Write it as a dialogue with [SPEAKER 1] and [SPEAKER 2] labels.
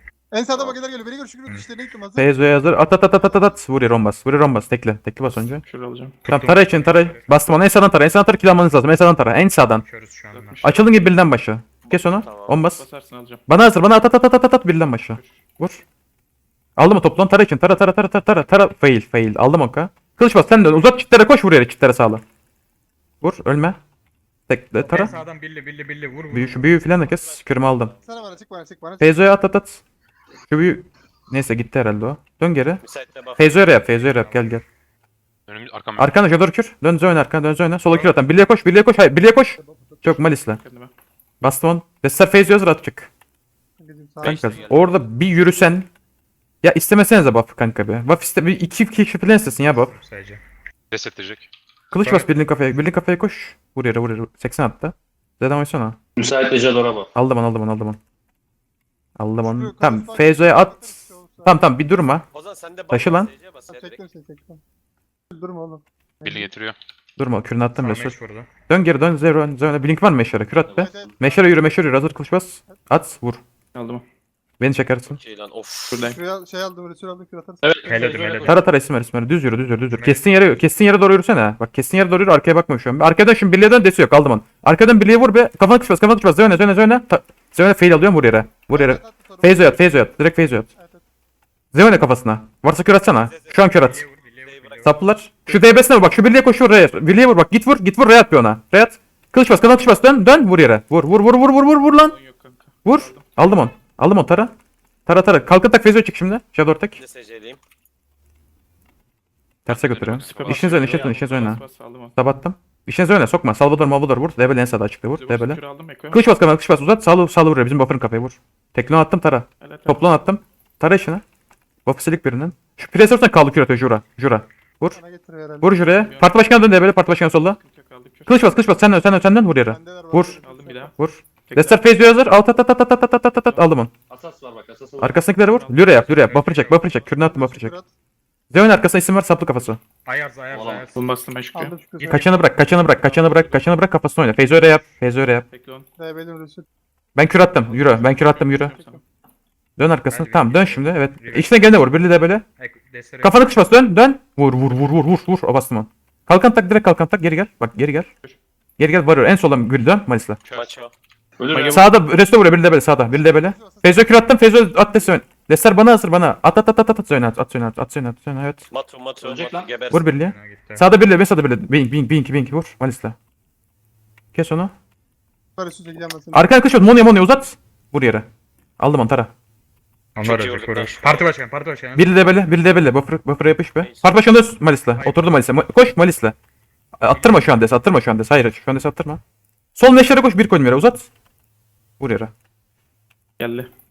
[SPEAKER 1] En sağda makineler geliyor. Beni gör şu gülü dişlerine gittim hazır.
[SPEAKER 2] Feyzo'ya hazır. At at at at at at. Vur yere rombas. Vur yere rombas. Tekle. Tekle bas önce.
[SPEAKER 3] Şurada alacağım.
[SPEAKER 2] Tamam tara için tara. Bastım onu. En sağdan tara. En sağdan tara kill almanız lazım. En sağdan tara. En sağdan.
[SPEAKER 4] Körüz şu.
[SPEAKER 2] Açılın gibi birden başla. Kes onu.
[SPEAKER 5] Tamam.
[SPEAKER 2] On bas.
[SPEAKER 3] Basarsın alacağım.
[SPEAKER 2] Bana hazır. Bana at at at at at at birden başla. Vur. Aldım mı toplan tara için. Tara tara tara tara tara tara. Fail fail. Aldım oka. Kılıç bas sen de uzat çitlere koş vur yere çitlere sağla. Vur ölme. Tekle tara.
[SPEAKER 4] sağdan billi billi billi vur vur.
[SPEAKER 2] Büyü şu büyü filan da kes. Kürümü aldım.
[SPEAKER 1] Sana bana çık bana çık bana çık.
[SPEAKER 2] Feyzo'ya at at at. Şu büyü. Neyse gitti herhalde o. Dön geri.
[SPEAKER 5] Müsaitle bak.
[SPEAKER 2] Feyzo'ya yap. Feyzo'ya yap. Gel gel.
[SPEAKER 6] Önüm arkam.
[SPEAKER 2] Arkana Jador kür. Dön zön arkana dön zön. Sola kür atan. Birliğe koş. Birliğe koş. Hayır birliğe koş. Çok malisle.
[SPEAKER 3] Kendime.
[SPEAKER 2] Bastım on. Destar Feyzo'ya hazır at çık.
[SPEAKER 1] Gideyim sağa.
[SPEAKER 2] Kanka orada bir yürüsen. Ya istemesenize buff kanka be. Buff iste bir iki kişi falan istesin ya buff.
[SPEAKER 4] Sadece.
[SPEAKER 6] Resetleyecek.
[SPEAKER 2] Kılıç bas birinin kafaya. Birinin kafaya koş. Vur yere vur yere. 80 attı. Zeden oysana.
[SPEAKER 7] Müsait Ejador'a bak.
[SPEAKER 2] Aldım onu aldım onu aldım onu. Aldım onu. Tamam Feyzo'ya at.
[SPEAKER 1] var.
[SPEAKER 2] Tamam tamam bir durma.
[SPEAKER 5] Ozan sen de bas.
[SPEAKER 2] Taşı lan.
[SPEAKER 1] Çektim seni çektim. Durma oğlum.
[SPEAKER 6] Birliği getiriyor.
[SPEAKER 2] Durma kürünü attım
[SPEAKER 4] Sağ
[SPEAKER 2] Mesut.
[SPEAKER 4] meş vurdu.
[SPEAKER 2] Dön geri dön zero zero. Blink var mı meşere? Kür at be.
[SPEAKER 1] Evet, evet.
[SPEAKER 2] Meşere yürü meşere yürü. Hazır kılıç bas. At vur.
[SPEAKER 3] Aldım.
[SPEAKER 2] Beni çekersin.
[SPEAKER 5] Okey lan of.
[SPEAKER 3] Buradayım.
[SPEAKER 1] Şuraya şey aldım, resul aldım, kür atarız.
[SPEAKER 7] Evet.
[SPEAKER 4] Helal,
[SPEAKER 7] ile
[SPEAKER 4] helal.
[SPEAKER 7] koş.
[SPEAKER 2] Tara tara isim ver isim ver. Düz yürü düz yürü düz yürü. Kestin yere kestin yere doğru yürüsene. Bak kestin yere doğru yürü arkaya bakma şu an. Arkadan şimdi birliğe dön desi yok aldım onu. Arkadan birliğe vur be. Kafana kışmaz kafana kışmaz. Zöne zöne zöne. Ta- Zöne fail alıyorum vur yere. Vur yere. Feyzo yat Feyzo yat. Direkt Feyzo yat.
[SPEAKER 1] Evet, evet.
[SPEAKER 2] Zöne kafasına. Varsa kör atsana. Şu an kör at. Saplılar. Şu DB'sine vur bak. Şu birliğe koş vur R'ye. Birliğe vur bak. Git vur. Git vur R'ye at bir ona. R'ye at. Kılıç bas. Kılıç bas. Dön. Dön. Vur yere. Vur. Vur. Vur. Vur. Vur. Vur. Vur lan. Vur. Aldım onu. Aldım onu. Tara. Tara tara. Kalkın tak Feyzo çık şimdi. Shadow tak.
[SPEAKER 5] SC'liyim.
[SPEAKER 2] Terse götürüyorum. İşiniz oyna. İşiniz oyna. İşiniz oyna. Sabattım. İşiniz oyna. Sokma. Salvador Malvador vur. Debel en sağda açıkta vur. Debele. Kılıç bas kamera. Kılıç bas. Uzat. Sağlı sağlı vuruyor. Bizim buffer'ın kafayı vur. Teklon attım tara.
[SPEAKER 3] Evet.
[SPEAKER 2] Toplon attım. Tara işine. Buffer silik birinden. Şu pres yapsan kaldı kür atıyor. Jura. Jura. Vur.
[SPEAKER 1] Bana getiriyor herhalde.
[SPEAKER 2] Vur juraya. Parti başkanı dön Debele. Parti başkanı solla.
[SPEAKER 3] Kür aldım, kür.
[SPEAKER 2] Kılıç bas. Kılıç bas. Senden senden senden vur yere.
[SPEAKER 1] Bendeler var,
[SPEAKER 2] Vur.
[SPEAKER 1] benim.
[SPEAKER 3] Aldım bir daha.
[SPEAKER 2] Vur.
[SPEAKER 3] Tekrar.
[SPEAKER 2] Destar phase hazır. Alt at at at at at at at at at. Aldım onu.
[SPEAKER 7] Asas var bak asas var.
[SPEAKER 2] Arkasındakileri vur. Lüre yap. Lüre yap. Buffer çek. Buffer çek. Kürünü attım. Buffer çek.
[SPEAKER 1] Kür at.
[SPEAKER 2] Zeon arkasına isim var. Saplı kafası.
[SPEAKER 4] Ayarz ayarz
[SPEAKER 7] Olamaz.
[SPEAKER 4] ayarz.
[SPEAKER 3] Bunu bastım ben şükrü.
[SPEAKER 1] Aldım şükrü.
[SPEAKER 4] Git.
[SPEAKER 2] Kaçanı bırak. Kaçanı bırak. Kaçanı bırak. Kaçanı bırak. Kafasını oyna. Phase öyle yap. Phase öyle yap.
[SPEAKER 3] Bekle onu.
[SPEAKER 1] DB'lim resul.
[SPEAKER 2] Ben kür attım. Yürü. Ben kür attım. Yürü. Dön arkasına. Tamam dön şimdi. Evet. İçine gene vur. Birli de böyle. Kafanı kış bas. Dön. Dön. Vur vur vur vur vur vur. O bastım onu. Kalkan tak direkt kalkan tak. Geri gel. Bak geri gel. Geri gel. Varıyor. En soldan gül dön. Malis'le. Sağda resto vuruyor. Birli de böyle. Sağda. Birli de böyle. Feyzo kür attım. Feyzo at desin. Desler bana hazır bana. At at at at at at Zöne at. At Zöne at. At Zöne at. Zöne evet.
[SPEAKER 5] Matu matu
[SPEAKER 7] Ölecek lan.
[SPEAKER 5] gebersin.
[SPEAKER 2] Vur birliğe. Sağda birliğe. Ve sağda birliğe. Bink bink bink bink. Vur. Malis'le. Kes onu. Arkana bas. Monya monya uzat. Vur yere. Aldım onu tara.
[SPEAKER 4] Onlar
[SPEAKER 5] Çok iyi
[SPEAKER 4] ölecek
[SPEAKER 5] lan.
[SPEAKER 4] uğraş. Parti başkanı parti başkanı.
[SPEAKER 2] Birli de böyle, birli de böyle. Buffer, buffer'a yapış be. Part başkanı dön Malis'le. Oturdu Malis'le. Ma- Koş Malis'le. Attırma şu an des, attırma şu an des. Hayır, şu an des attırma. Sol neşlere koş, bir koyun yere uzat. Vur yere.
[SPEAKER 3] Geldi.